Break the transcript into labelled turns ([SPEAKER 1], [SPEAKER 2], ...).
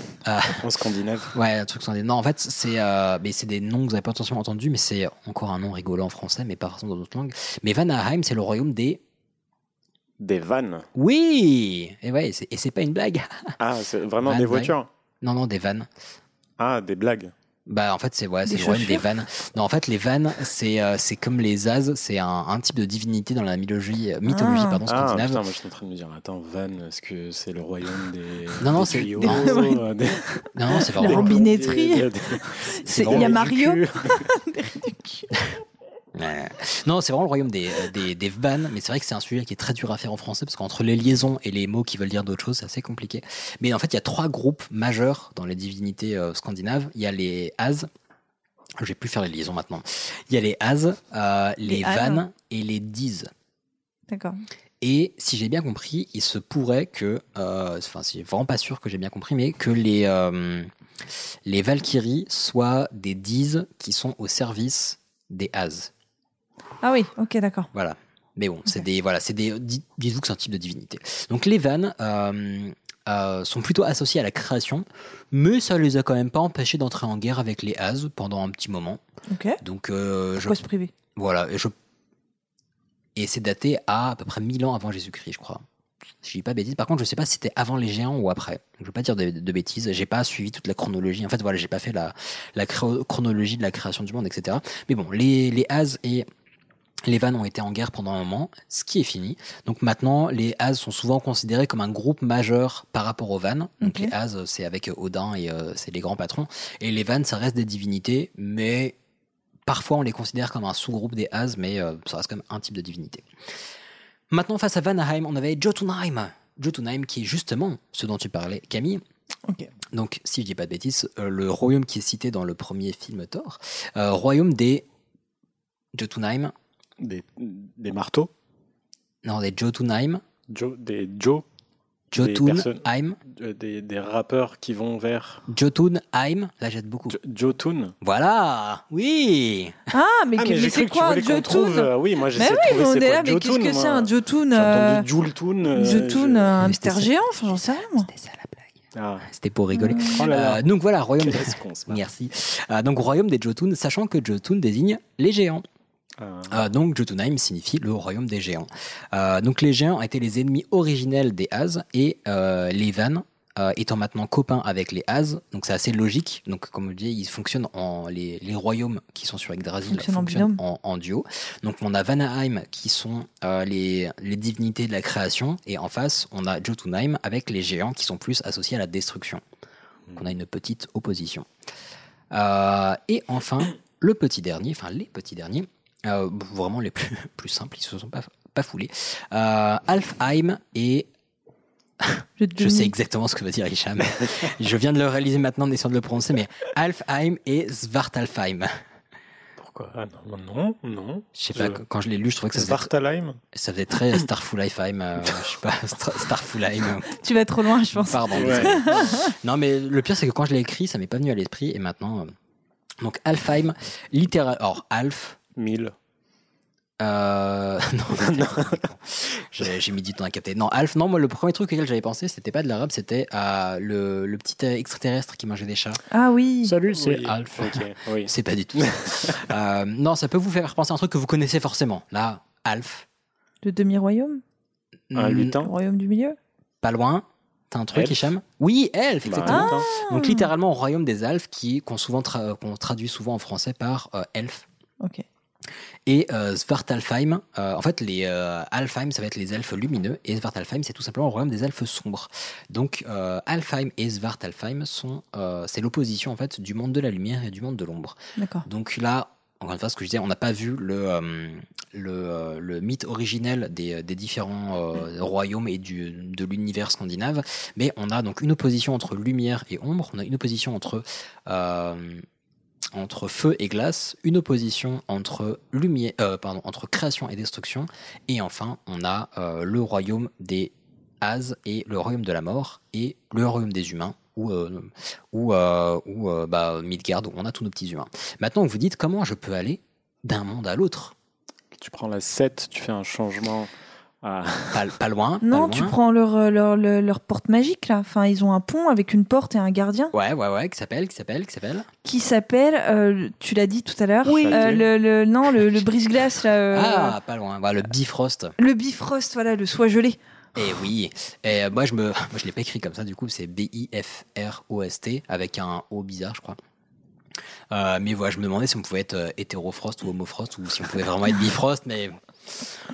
[SPEAKER 1] En scandinave.
[SPEAKER 2] Ouais, un truc sans des. Non, en fait, c'est euh, mais c'est des noms que vous n'avez pas forcément entendus, mais c'est encore un nom rigolo en français, mais pas forcément dans d'autres langues. Mais Vanaheim, c'est le royaume des.
[SPEAKER 1] Des vannes.
[SPEAKER 2] Oui Et ouais, c'est- et c'est pas une blague.
[SPEAKER 1] Ah, c'est vraiment
[SPEAKER 2] Vannes,
[SPEAKER 1] des
[SPEAKER 2] ouais.
[SPEAKER 1] voitures.
[SPEAKER 2] Non, non, des vannes.
[SPEAKER 1] Ah, des blagues.
[SPEAKER 2] Bah en fait c'est ouais,
[SPEAKER 3] Des
[SPEAKER 2] c'est le royaume des
[SPEAKER 3] chaussures
[SPEAKER 2] vannes. Non en fait les vannes c'est euh, c'est comme les as, c'est un, un type de divinité dans la mythologie euh, mythologie
[SPEAKER 3] Ah.
[SPEAKER 2] pardon
[SPEAKER 1] Ah,
[SPEAKER 2] scandinave.
[SPEAKER 1] putain, moi je suis en train de me dire, attends, vannes, est-ce que c'est le royaume des.
[SPEAKER 2] Non, non,
[SPEAKER 1] des
[SPEAKER 2] c'est-
[SPEAKER 1] tuyaux, euh,
[SPEAKER 3] Des-
[SPEAKER 1] des-
[SPEAKER 2] non non, c'est
[SPEAKER 3] La
[SPEAKER 1] des
[SPEAKER 2] vraiment
[SPEAKER 3] robinetterie.
[SPEAKER 1] plombiers, des-
[SPEAKER 3] C'est-
[SPEAKER 1] des-
[SPEAKER 3] il y a
[SPEAKER 1] des-
[SPEAKER 3] Mario
[SPEAKER 1] du cul.
[SPEAKER 2] Ouais. Non, c'est vraiment le royaume des euh, des, des vannes, mais c'est vrai que c'est un sujet qui est très dur à faire en français parce qu'entre les liaisons et les mots qui veulent dire d'autres choses, c'est assez compliqué. Mais en fait, il y a trois groupes majeurs dans les divinités euh, scandinaves, il y a les as je vais plus faire les liaisons maintenant. Il y a les as, euh, les,
[SPEAKER 3] Les ânes.
[SPEAKER 2] vannes et les dises.
[SPEAKER 3] d'accord
[SPEAKER 2] Et si j'ai bien compris, il se pourrait que, euh, enfin, c'est vraiment pas sûr que j'ai bien compris, mais que les euh, les Valkyries soient des Diz qui sont au service des As.
[SPEAKER 3] ah oui ok d'accord
[SPEAKER 2] Voilà. Mais bon, c'est
[SPEAKER 3] Ok.
[SPEAKER 2] des voilà, c'est des dis- disons que c'est un type de divinité. Donc les vannes euh, euh, sont plutôt associées à la création, mais ça les a quand même pas empêchés d'entrer en guerre avec les As pendant un petit moment.
[SPEAKER 3] Ok.
[SPEAKER 2] Donc euh, je
[SPEAKER 3] Pourquoi se priver
[SPEAKER 2] voilà, et je et c'est daté à à peu près 1000 ans avant Jésus-Christ, je crois. Je dis pas bêtises. Par contre, je sais pas si c'était avant les géants ou après. Je veux pas dire de, de bêtises. J'ai pas suivi toute la chronologie. En fait, voilà, j'ai pas fait la, la chro- chronologie de la création du monde, etc. Mais bon, les, les As et les Vannes ont été en guerre pendant un moment, ce qui est fini. Donc maintenant, les As sont souvent considérés comme un groupe majeur par rapport aux Vannes. Donc
[SPEAKER 3] Ok.
[SPEAKER 2] les As, euh, c'est avec euh, Odin et euh, c'est les grands patrons. Et les Vannes, ça reste des divinités, mais parfois on les considère comme un sous-groupe des As, mais euh, ça reste quand même un type de divinité. Maintenant, face à Vanaheim, on avait Jotunheim. Jotunheim, qui est justement ce dont tu parlais, Camille.
[SPEAKER 3] Ok.
[SPEAKER 2] Donc, si je dis pas de bêtises, euh, le royaume qui est cité dans le premier film Thor, euh, royaume des Jotunheim,
[SPEAKER 1] Des, des marteaux,
[SPEAKER 2] non, des Jotunheim,
[SPEAKER 1] Jo- des Joe, Des personnes.
[SPEAKER 2] Jotunheim,
[SPEAKER 1] euh, des, des rappeurs qui vont vers
[SPEAKER 2] Jotunheim, là j'aide beaucoup.
[SPEAKER 1] Jo- Jotun.
[SPEAKER 2] Voilà, oui,
[SPEAKER 3] Ah, mais,
[SPEAKER 1] Ah,
[SPEAKER 3] que- mais
[SPEAKER 1] j'ai cru
[SPEAKER 3] c'est
[SPEAKER 1] que tu
[SPEAKER 3] quoi un
[SPEAKER 1] voulais qu'on trouve,
[SPEAKER 3] Jotun
[SPEAKER 1] euh, Oui, moi j'essaie
[SPEAKER 3] Mais
[SPEAKER 1] de
[SPEAKER 3] oui, mais
[SPEAKER 1] trouver
[SPEAKER 3] on
[SPEAKER 1] c'est quoi
[SPEAKER 3] est là, mais qu'est-ce que
[SPEAKER 1] Jotun,
[SPEAKER 3] c'est
[SPEAKER 1] moi.
[SPEAKER 3] un Jotun
[SPEAKER 1] J'ai
[SPEAKER 3] euh,
[SPEAKER 1] entendu Jultun. euh,
[SPEAKER 3] Jotun,
[SPEAKER 1] je-
[SPEAKER 3] un
[SPEAKER 2] Mais c'était ça.
[SPEAKER 3] intergéant, enfin, j'en sais rien, moi.
[SPEAKER 2] Oh. c'était ça la blague.
[SPEAKER 1] Ah.
[SPEAKER 2] C'était pour rigoler.
[SPEAKER 1] Oh là
[SPEAKER 2] Euh,
[SPEAKER 1] là.
[SPEAKER 2] donc voilà, royaume.
[SPEAKER 1] Quelle
[SPEAKER 2] Des...
[SPEAKER 1] réponse.
[SPEAKER 2] Merci. Euh, donc royaume des Jotun, sachant que Jotun désigne les géants.
[SPEAKER 1] Ah.
[SPEAKER 2] Euh, donc Jotunheim signifie le royaume des géants. Euh, donc les géants étaient les ennemis originels des As et euh, les Vannes euh, étant maintenant copains avec les As, donc c'est assez logique. Donc comme je dis, ils fonctionnent en les, les royaumes qui sont sur Yggdrasil
[SPEAKER 3] Fonctionnent en
[SPEAKER 2] fonctionnent en, en duo. Donc on a Vanaheim qui sont euh, les, les divinités de la création et en face on a Jotunheim avec les géants qui sont plus associés à la destruction. Donc on a une petite opposition. Euh, et enfin le petit dernier, enfin les petits derniers. Euh, vraiment les plus, plus simples, ils se sont pas, pas foulés. Euh, Alfheim et je sais exactement ce que veut dire Isha, mais je viens de le réaliser maintenant en essayant de le prononcer, mais Alfheim et Svartalfheim.
[SPEAKER 1] Pourquoi Ah non, non, non.
[SPEAKER 2] Je sais pas,
[SPEAKER 1] Je-
[SPEAKER 2] qu- quand je l'ai lu, je trouvais que ça faisait,
[SPEAKER 1] Svartalheim
[SPEAKER 2] ça faisait très Starfulheim, euh, je sais pas, Star- Starfulheim.
[SPEAKER 3] Tu vas trop loin, je pense.
[SPEAKER 2] Pardon.
[SPEAKER 1] Ouais.
[SPEAKER 2] désolé. Non, mais le pire, c'est que quand je l'ai écrit, ça m'est pas venu à l'esprit, et maintenant. euh, Donc, Alfheim, littéral. Or, Alf,
[SPEAKER 1] 1000.
[SPEAKER 2] Euh, non, J'ai j'ai mis du temps à capter. Non, Alf, non, moi, le premier truc auquel j'avais pensé, c'était pas de l'arabe, c'était euh, le, le petit euh, extraterrestre qui mangeait des chats.
[SPEAKER 3] Ah oui.
[SPEAKER 2] Salut,
[SPEAKER 1] Oui, Ok, oui.
[SPEAKER 2] C'est pas du tout ça. Euh, non, ça peut vous faire penser à un truc que vous connaissez forcément. Là, Alf.
[SPEAKER 3] Le demi-royaume
[SPEAKER 1] Un
[SPEAKER 2] hmm,
[SPEAKER 3] Le
[SPEAKER 1] lutin.
[SPEAKER 3] royaume du milieu
[SPEAKER 2] Pas loin. T'as un truc,
[SPEAKER 1] Elf.
[SPEAKER 2] Hicham Oui, Elf,
[SPEAKER 1] Bah,
[SPEAKER 2] exactement.
[SPEAKER 1] lutin.
[SPEAKER 2] Donc, littéralement, au royaume des Alphes, qui- qu'on souvent tra- euh, qu'on traduit souvent en français par euh, Elf.
[SPEAKER 3] Ok.
[SPEAKER 2] Et euh, Svartalfheim, euh, en fait, les euh, Alfheim, ça va être les elfes lumineux, et Svartalfheim, c'est tout simplement le royaume des elfes sombres. Donc, euh, Alfheim et Svartalfheim sont, euh, c'est l'opposition en fait du monde de la lumière et du monde de l'ombre.
[SPEAKER 3] D'accord.
[SPEAKER 2] Donc là, encore une fois, ce que je disais, on n'a pas vu le, euh, le, euh, le mythe originel des, des différents euh, royaumes et du, de l'univers scandinave, mais on a donc une opposition entre lumière et ombre, on a une opposition entre, euh, entre feu et glace, une opposition entre, lumière, euh, pardon, entre création et destruction, et enfin, on a euh, le royaume des As et le royaume de la mort et le royaume des humains. Ou, euh, ou, euh, ou, euh, bah, Midgard, où on a tous nos petits humains. Maintenant, vous dites comment je peux aller d'un monde à l'autre.
[SPEAKER 1] Tu prends la 7, tu fais un changement à
[SPEAKER 2] Pas, pas loin. pas
[SPEAKER 3] Non,
[SPEAKER 2] loin.
[SPEAKER 3] tu prends leur, euh, leur, leur, leur porte magique là. Enfin, ils ont un pont avec une porte et un gardien
[SPEAKER 2] Ouais, ouais, ouais, qui s'appelle, qui s'appelle, qui s'appelle.
[SPEAKER 3] qui s'appelle, euh, tu l'as dit tout à l'heure,
[SPEAKER 1] Oui.
[SPEAKER 3] euh, le, le- non, le, le brise-glace là. euh,
[SPEAKER 2] Ah, pas loin. Voilà, le Bifrost.
[SPEAKER 3] Le Bifrost, voilà, le soie gelé.
[SPEAKER 2] Eh oui. Et euh, moi, je me, moi, je l'ai pas écrit comme ça. Du coup, c'est B-I-F-R-O-S-T avec un O bizarre, je crois. Euh, mais voilà, je me demandais si on pouvait être euh, hétérofrost ou homofrost ou si on pouvait vraiment être bifrost, mais